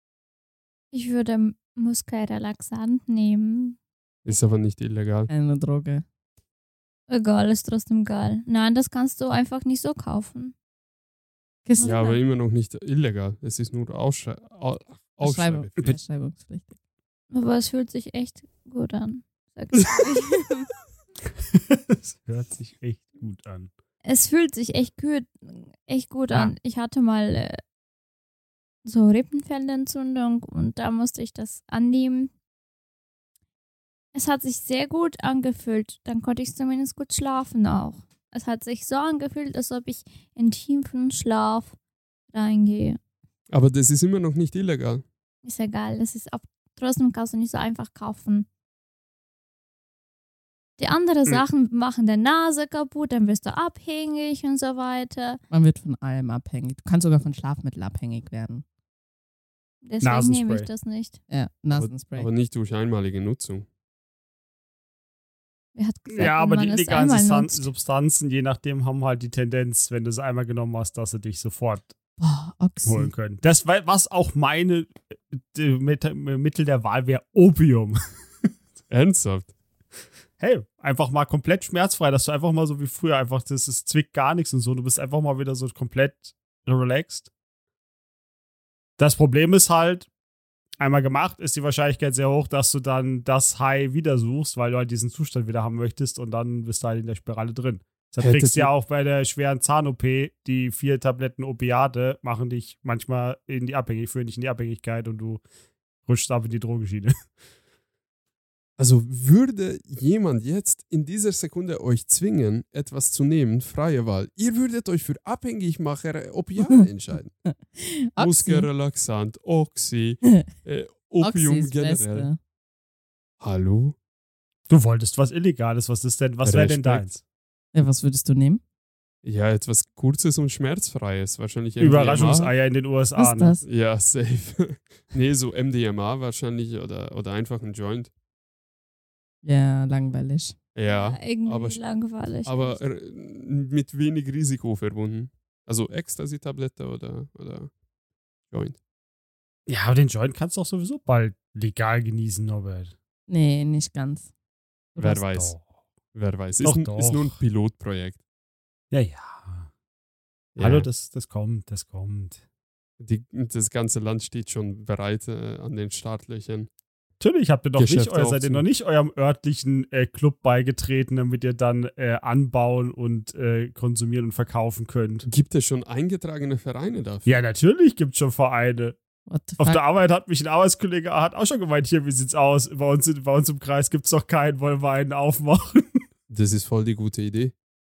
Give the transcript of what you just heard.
Ich würde Muskai Relaxant nehmen. Ist aber nicht illegal. Eine Droge. Egal, ist trotzdem geil. Nein, das kannst du einfach nicht so kaufen. Kissen. Ja, aber immer noch nicht illegal. Es ist nur Ausschrei Au- Verschreibung. Ausschreibepflicht. Verschreibungspflichtig. Aber es fühlt sich echt gut an. Sag ich ehrlich. das hört sich echt gut an. es fühlt sich echt gut, echt gut Ja. an. Ich hatte mal äh, so Rippenfellentzündung und da musste ich das annehmen. Es hat sich sehr gut angefühlt. Dann konnte ich zumindest gut schlafen auch. Es hat sich so angefühlt, als ob ich in tiefen Schlaf reingehe. Aber das ist immer noch nicht illegal. Ist egal, es ist ab trotzdem kannst du nicht so einfach kaufen. Die anderen Mhm. Sachen machen der Nase kaputt, dann wirst du abhängig und so weiter. Man wird von allem abhängig. Du kannst sogar von Schlafmittel abhängig werden. Deswegen Nasenspray. nehme ich das nicht. Ja, Nasenspray. Aber nicht durch einmalige Nutzung. Wer hat gesagt, ja, aber wenn die man es illegalen einmal Substan nutzt? Substanzen, je nachdem, haben halt die Tendenz, wenn du es einmal genommen hast, dass sie dich sofort Boah, holen Oxy. können. Das war, was auch meine äh, die Met- Mittel der Wahl wäre Opium. Ernsthaft? Hey, einfach mal komplett schmerzfrei, dass du einfach mal so wie früher einfach, das ist zwickt gar nichts und so, du bist einfach mal wieder so komplett relaxed. Das Problem ist halt, einmal gemacht, ist die Wahrscheinlichkeit sehr hoch, dass du dann das High wieder suchst, weil du halt diesen Zustand wieder haben möchtest und dann bist du halt in der Spirale drin. Deshalb Hättet kriegst du ja ihr- auch bei der schweren Zahn-OP die vier Tabletten Opiate machen dich manchmal in die Abhängigkeit, führen dich in die Abhängigkeit und du rutschst ab in die Drogenschiene. Also würde jemand jetzt in dieser Sekunde euch zwingen, etwas zu nehmen, freie Wahl, ihr würdet euch für Abhängigmacher Opiate entscheiden. Oxy. Muskelrelaxant, Oxy, äh, Oxy Opium ist generell. Beste. Hallo? Du wolltest was Illegales, was ist denn, was wäre denn Respekt. deins? Ja, was würdest du nehmen? Ja, etwas Kurzes und Schmerzfreies. Wahrscheinlich MDMA. Überraschungseier in den USA. Was ist ne? das? Ja, safe. nee, so MDMA wahrscheinlich oder, oder einfach ein Joint. Ja, langweilig. Ja, irgendwie aber- langweilig. aber äh, mit wenig Risiko verbunden. Also Ecstasy-Tablette oder, oder Joint. Ja, aber den Joint kannst du auch sowieso bald legal genießen, Norbert. Nee, nicht ganz. Wer weiß, Doch. wer weiß. Ist, Doch, n- ist nur ein doch. Pilotprojekt. Ja, ja. Ja, Hallo, das, das kommt, das kommt. die, das ganze Land steht schon bereit äh, an den Startlöchern. Natürlich habt ihr noch nicht, Geschäfte euer, seid ihr aufzu- noch nicht eurem örtlichen äh, Club beigetreten, damit ihr dann äh, anbauen und äh, konsumieren und verkaufen könnt. Gibt es schon eingetragene Vereine dafür? Ja, natürlich gibt's schon Vereine. What the Auf fuck? der Arbeit hat mich ein Arbeitskollege hat auch schon gemeint, hier, wie sieht's aus? Bei uns, in- bei uns im Kreis gibt's doch keinen, wollen wir einen aufmachen. Das ist voll die gute Idee.